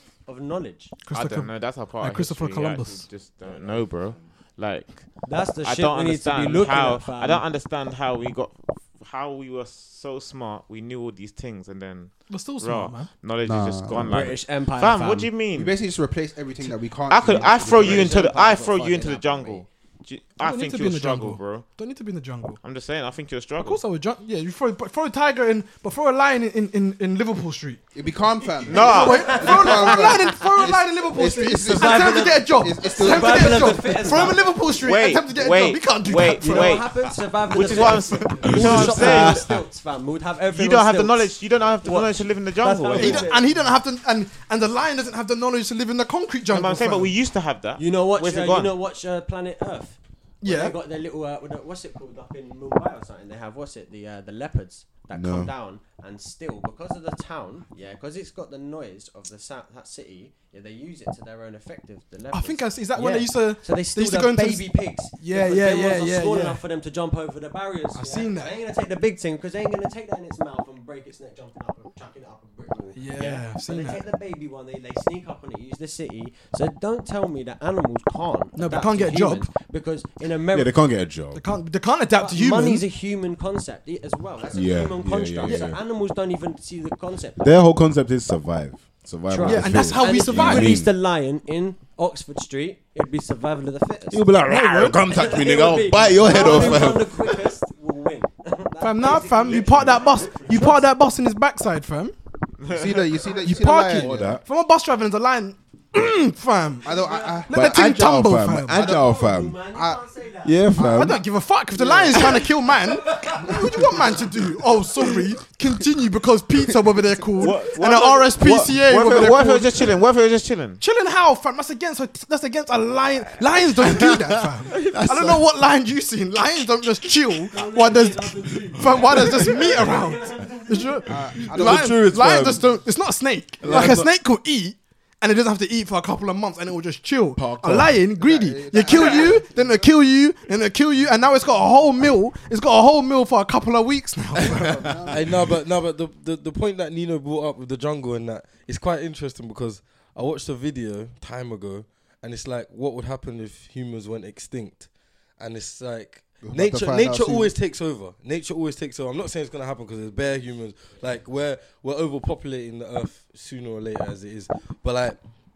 of knowledge? I Christopher- don't know. That's our part. like of Christopher history. I actually Columbus. just don't know, bro. Like That's the I shit don't we need to be understand looking how at. Fam. I don't understand how we got how we were so smart. We knew all these things, and then We're still raw smart, man. knowledge Nah. is just gone. Like, British Empire. fam, what do you mean? You basically just replace everything that we can't. I could do. I throw you British into the Empire I got throw you fucking into the up, mate. jungle. Do you- I I don't need think to be you'll in the struggle, jungle, bro. Don't need to be in the jungle. I'm just saying. I think you'll Of struggle. course, I would jump. Yeah, you throw but throw a tiger in, but throw a lion in in, in Liverpool Street. It'd be calm, fam. Nah. Wait, throw a Survival. lion in, throw a lion in Liverpool it's- Street. it's and tell him to get a job. it's- it's Tell him to get survival a of the job. fittest, Throw him man. in Liverpool Street. Wait, and tell him to get a wait, job. We can't do wait, that. You bro. know Wait. what happened? Survival. Which of is the what I'm fittest. saying. All You know what I'm shops saying? are stilts, fam. We'd have everything You on don't have the stilts. knowledge. You don't have the What? knowledge to live in the jungle. how it anymore. He don't- and he do not have to, and and the lion doesn't have the knowledge to live in the concrete jungle. But I'm saying, fam. but we used to have that. You know what? Where's uh, it gone? you know what? Uh, Planet Earth. Where Yeah. They got their little uh, what- what's it called up in Mumbai or something? They have what's it? The uh, the leopards that No. come down and still because of the town, yeah, because it's got the noise of the sa- that city. Yeah, they use it to their own effective. The leopards. I think I see. Is that when they Yeah. used to? So they they still used to the go into baby pigs. Yeah, yeah, because them ones yeah, are yeah, Small yeah. enough for them to jump over the barriers. I've seen that. They ain't gonna take the big thing because they ain't gonna take that in its mouth and break its neck, jumping up and chucking it up a brick wall. Yeah, I've So seen they that. take the baby one. They, they sneak up on it, use the city. So don't tell me that animals can't. No, they adapt can't to get a job. humans, because in Yeah, America. they can't get a job. They can't. They can't adapt to humans. Money's a human concept i- as well. That's a Yeah, human yeah, construct. yeah, so yeah. animals don't even see the concept. Their whole concept is survive. Survive. Trust. of Yeah, the and that's fittest. how and we if survive. you released a lion in Oxford Street, it'd be survival of the fittest. You'll be like, "Rawr, come touch me, It nigga. would I'll be, bite your head "Whoever off. can run fam." the quickest will win. That's Fam, nah, basically fam, you literally park that it. bus. You park that bus in his backside, fam. You see that? You see that? You, You see the park lion, it. yeah? that. From a bus driver, there's a line, fam. I don't. I, I, Let the thing agile, tumble, fam. fam. Agile, Man, fam. you I- can't say that. Yeah, I fam. don't give a fuck if the lion's trying to kill man. What do you want man to do? Oh, sorry. Continue because Peter, whether they're called, and the RSPCA, whether What, what, they're if- what if it was called. just chilling? What if it was just chilling? Chilling how, fam? That's against a, that's against a lion. Lions don't do that, fam. I don't know what lion you seen. Lions don't just chill while there's fam, while there's just meat around. It's true. don't- lions, true is, lions fam. just don't. It's not a snake. like a snake could eat. And it doesn't have to eat for a couple of months, and it will just chill. A lion, greedy. They kill you, then they kill you, then they kill you, and now it's got a whole meal. It's got a whole meal for a couple of weeks now. fam. Hey, no, but no, but the, the the point that Nino brought up with the jungle and that it's quite interesting because I watched a video time ago, and it's like what would happen if humans went extinct, and it's like We're about to nature find out nature soon. always takes over. Nature always takes over. I'm not saying it's gonna happen because there's bare humans. Like we're we're overpopulating the earth sooner or later as it is. But like,